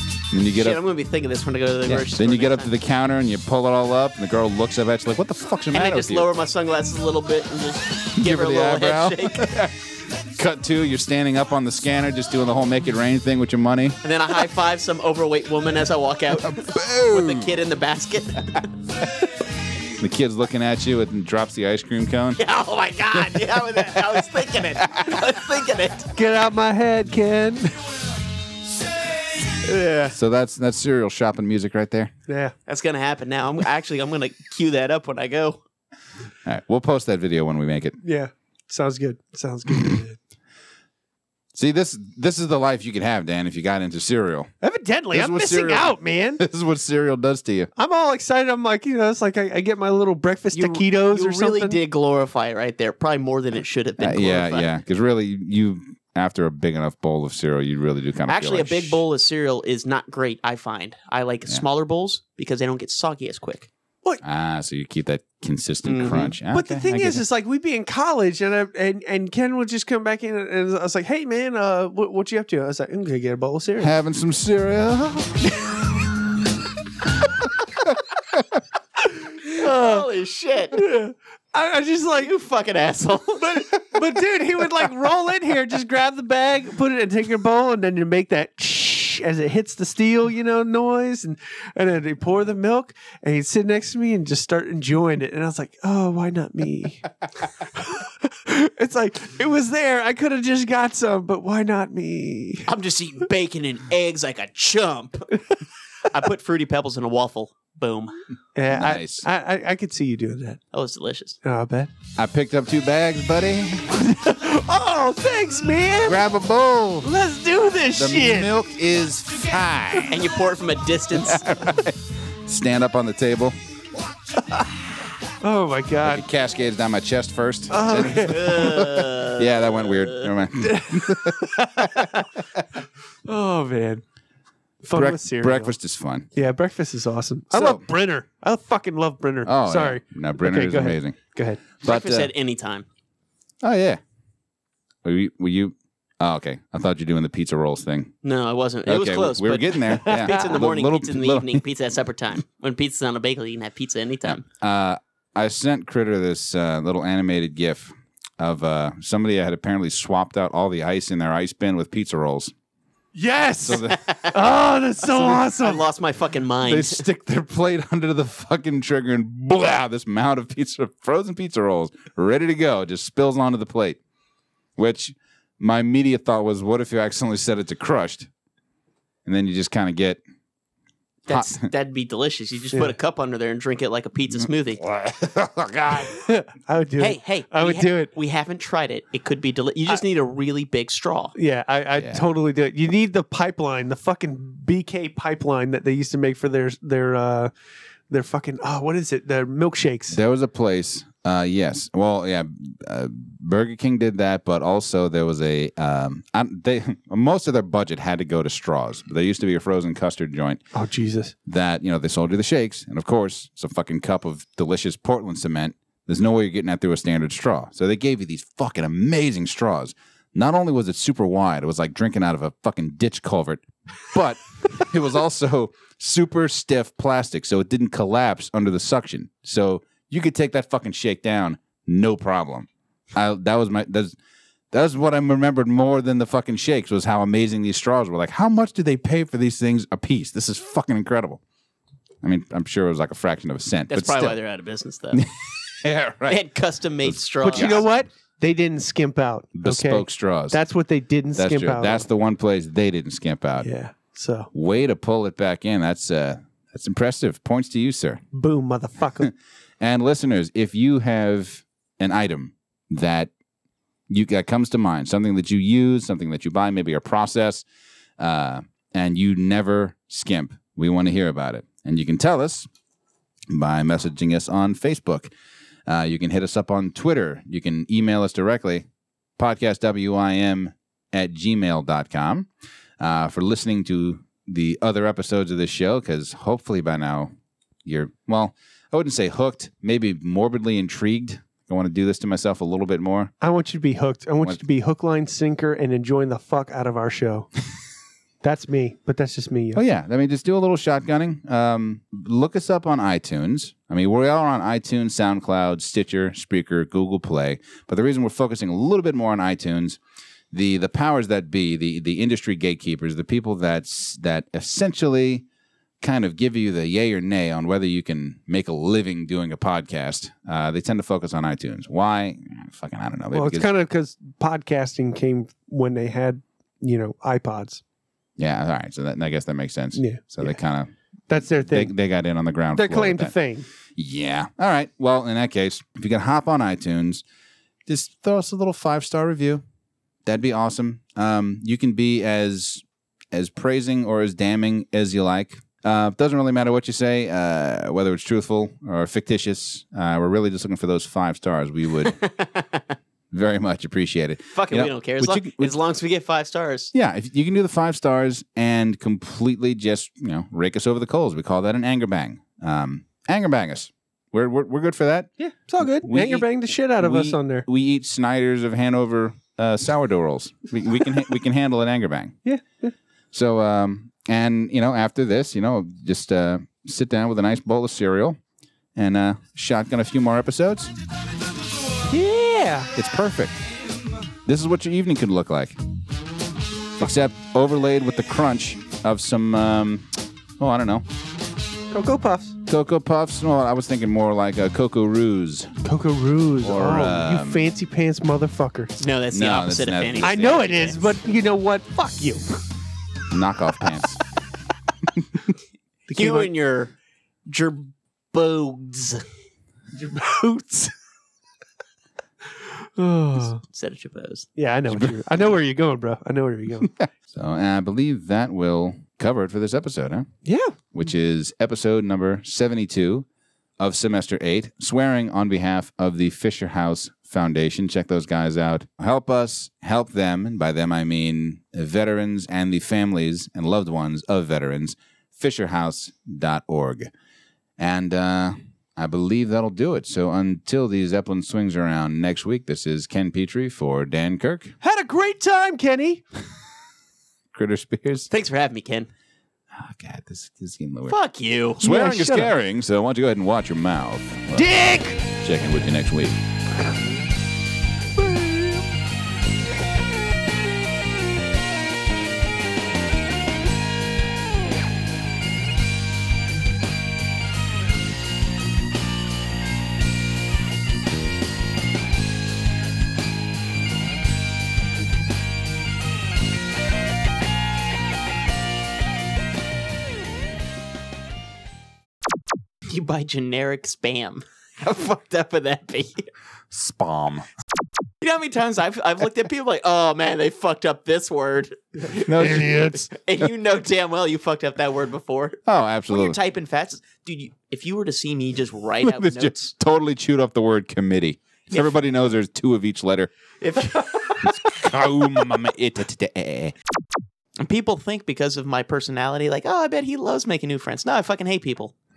you get Shit, I'm up gonna be thinking this when I go to the yeah, grocery store. then you get up next to time. the counter and you pull it all up and the girl looks up at you like what the fuck's the matter and I just with you? lower my sunglasses a little bit and just give, her a her the little eyebrow. head shake. cut two you're standing up on the scanner just doing the whole make it rain thing with your money And then I high five some overweight woman as I walk out with boom the kid in the basket. the kid's looking at you and drops the ice cream cone oh my god! Yeah, I was, I was thinking it. I was thinking it. Get out my head, Ken. so that's that's cereal shopping music right there yeah. That's gonna happen now. I'm actually I'm gonna cue that up when I go. all right we'll post that video when we make it Yeah. Sounds good. Sounds good. See, this this is the life you could have, Dan, if you got into cereal. Evidently, This I'm was missing cereal. out, man. This is what cereal does to you. I'm all excited. I'm like, you know, it's like I, I get my little breakfast taquitos you or really something. did glorify it right there. Probably more than it should have been. Uh, yeah, glorified. yeah. Because really, you after a big enough bowl of cereal, you really do kind of Actually, a big bowl of cereal is not great. I find I like smaller bowls because they don't get soggy as quick. Ah, so you keep that consistent Mhm. crunch. But Okay, the I thing get is, it. it's like we'd be in college, and I, and and Ken would just come back in, and I was like, "Hey, man, uh, what, what you up to?" I was like, "I'm gonna get a bowl of cereal." having some cereal. Holy shit! I, I just like, You fucking asshole. but but dude, he would like roll in here, just grab the bag, put it in take your bowl, and then you make that as it hits the steel, you know, noise, and and then he pour the milk, and he'd sit next to me and just start enjoying it, and I was like, oh, why not me? it's like it was there. I could have just got some, but why not me? I'm just eating bacon and eggs like a chump. I put fruity pebbles in a waffle. Boom. Yeah, I- Nice. I, I, I could see you doing that. That was delicious. Oh, I bet. I picked up two bags, buddy. Oh, thanks, man. Grab a bowl. Let's do this The shit. milk is fine. and you pour it from a distance. Stand up on the table. Oh my God. It cascades down my chest first. yeah, that went weird. Never mind. Oh man. Fun Brec- with cereal. breakfast is fun. Yeah, breakfast is awesome. I So- love Brenner. I fucking love Brenner. Oh, yeah. sorry. No, Brenner Okay, is go ahead. amazing. Go ahead. But Breakfast uh, at any time. oh yeah, were you? Were you oh, okay. I thought you were doing the pizza rolls thing. No, I wasn't. It was Okay, close. We were but getting there. Yeah. Pizza in the Little- morning, little- pizza in the little- evening, pizza at supper time. When pizza's on a bagel, you can have pizza anytime. Uh, I sent Critter this uh, little animated GIF of uh, somebody had apparently swapped out all the ice in their ice bin with pizza rolls. Yes. So the, oh, that's so I awesome. lost my fucking mind. they stick their plate under the fucking trigger and blah, this mound of pizza, frozen pizza rolls, ready to go, just spills onto the plate. Which my immediate thought was, what if you accidentally set it to crushed? And then you just kind of get That's, that'd be delicious. You just put a cup under there and drink it like a pizza Mm-hmm. smoothie. I would do Hey, it. hey, I we would do it. We haven't tried it. It could be delicious. You just need a really big straw. Yeah, I, I Yeah. totally do it. You need the pipeline, the fucking BK pipeline that they used to make for their their uh their fucking oh what is it? Their milkshakes. There was a place. Uh, yes. Well, yeah. Uh, Burger King did that, but also there was a. Um, I, they most of their budget had to go to straws. There used to be a frozen custard joint oh Jesus. that you know they sold you the shakes, and of course it's a fucking cup of delicious Portland cement. There's no way you're getting that through a standard straw. So they gave you these fucking amazing straws. Not only was it super wide, it was like drinking out of a fucking ditch culvert, but it was also super stiff plastic, so it didn't collapse under the suction. So you could take that fucking shake down, no problem. I, that was my that's that was what I remembered more than the fucking shakes was how amazing these straws were. Like, how much do they pay for these things a piece? This is fucking incredible. I mean, I'm sure it was like a fraction of a cent. That's but probably why still. they're out of business, though. yeah, They right. had custom made straws. But you know what? They didn't skimp out. Bespoke okay. straws. That's what they didn't That's skimp true. out. That's the one place they didn't skimp out. yeah. So Way to pull it back in. That's uh, that's impressive. Points to you, sir. boom, motherfucker. And listeners, if you have an item that you that comes to mind, something that you use, something that you buy, maybe a process, uh, and you never skimp, we want to hear about it. And you can tell us by messaging us on Facebook. Uh, you can hit us up on Twitter. You can email us directly, podcastwim at gmail.com, uh, for listening to the other episodes of this show, because hopefully by now you're, well, I wouldn't say hooked, maybe morbidly intrigued. I want to do this to myself a little bit more. I want you to be hooked. I want you What? to be hook, line, sinker, and enjoying the fuck out of our show. that's me, but that's just me. Oh yeah, I mean, just do a little shotgunning. Um, look us up on iTunes. I mean, we are on iTunes, SoundCloud, Stitcher, Spreaker, Google Play. But the reason we're focusing a little bit more on iTunes, the the powers that be, the the industry gatekeepers, the people that's that essentially kind of give you the yay or nay on whether you can make a living doing a podcast. Uh, they tend to focus on iTunes. Why? Fucking, I don't know. Maybe well, it's because- kind of because podcasting came when they had, you know, iPods. yeah. All right. So that, I guess that makes sense. Yeah, So yeah. they kind of That's their they, thing. they got in on the ground. their floor with claim to that. fame. Yeah. All right. Well, in that case, if you can hop on iTunes, just throw us a little five star review. That'd be awesome. Um, you can be as as praising or as damning as you like. Uh, it doesn't really matter what you say, uh, whether it's truthful or fictitious. Uh, we're really just looking for those five stars. We would very much appreciate it. Fuck it, You know, we don't care. As, would long, you- would- as long as we get five stars. Yeah, if you can do the five stars and completely just you know rake us over the coals. We call that an anger bang. Um, anger bang us. We're, we're we're good for that. Yeah, it's all good. We- Anger banged the shit out of we- us on there. We eat Snyder's of Hanover uh, sourdough rolls. We, we can ha- we can handle an anger bang. Yeah, So um and you know after this you know just uh, sit down with a nice bowl of cereal and uh, shotgun a few more episodes. Yeah. It's perfect. This is what your evening could look like, except overlaid with the crunch of some um, oh I don't know Cocoa Puffs. cocoa puffs. Well, I was thinking more like a cocoa ruse. Cocoa Roos. Or, oh, um, you fancy pants motherfucker. No, that's the No, that's opposite not- of fantasy. I know it is, but you know what? Fuck you. knockoff pants. you and your Gerbogs. Boots. oh. Instead of Jabos. Yeah, I know. What you're, I know where you're going, bro. I know where you're going. So and I believe that will cover it for this episode, huh? yeah. Which is episode number 72 of semester eight, swearing on behalf of the Fisher House Foundation. Check those guys out. Help us help them, and by them I mean veterans and the families and loved ones of veterans, fisherhouse.org. And uh, I believe that'll do it. So until the Zeppelin swings around next week, this is Ken Petrie for Dan Kirk, Had a great time, Kenny. Critter Spears. Thanks for having me, Ken. Oh, God, this, this is getting lower. Fuck you. Swearing Yeah, is shut up. caring, so why don't you go ahead and watch your mouth. Well, Dick. check in with you next week. You buy generic spam. How fucked up would that be? Spam. You know how many times I've, I've looked at people like, oh man, they fucked up this word. Idiots. And you know damn well you fucked up that word before. Oh, When absolutely. you're typing fast, dude, you, if you were to see me just write out This notes, just totally chewed up the word committee. Everybody knows there's two of each letter. if That's and people think because of my personality, like, oh, I bet he loves making new friends. No, I fucking hate people.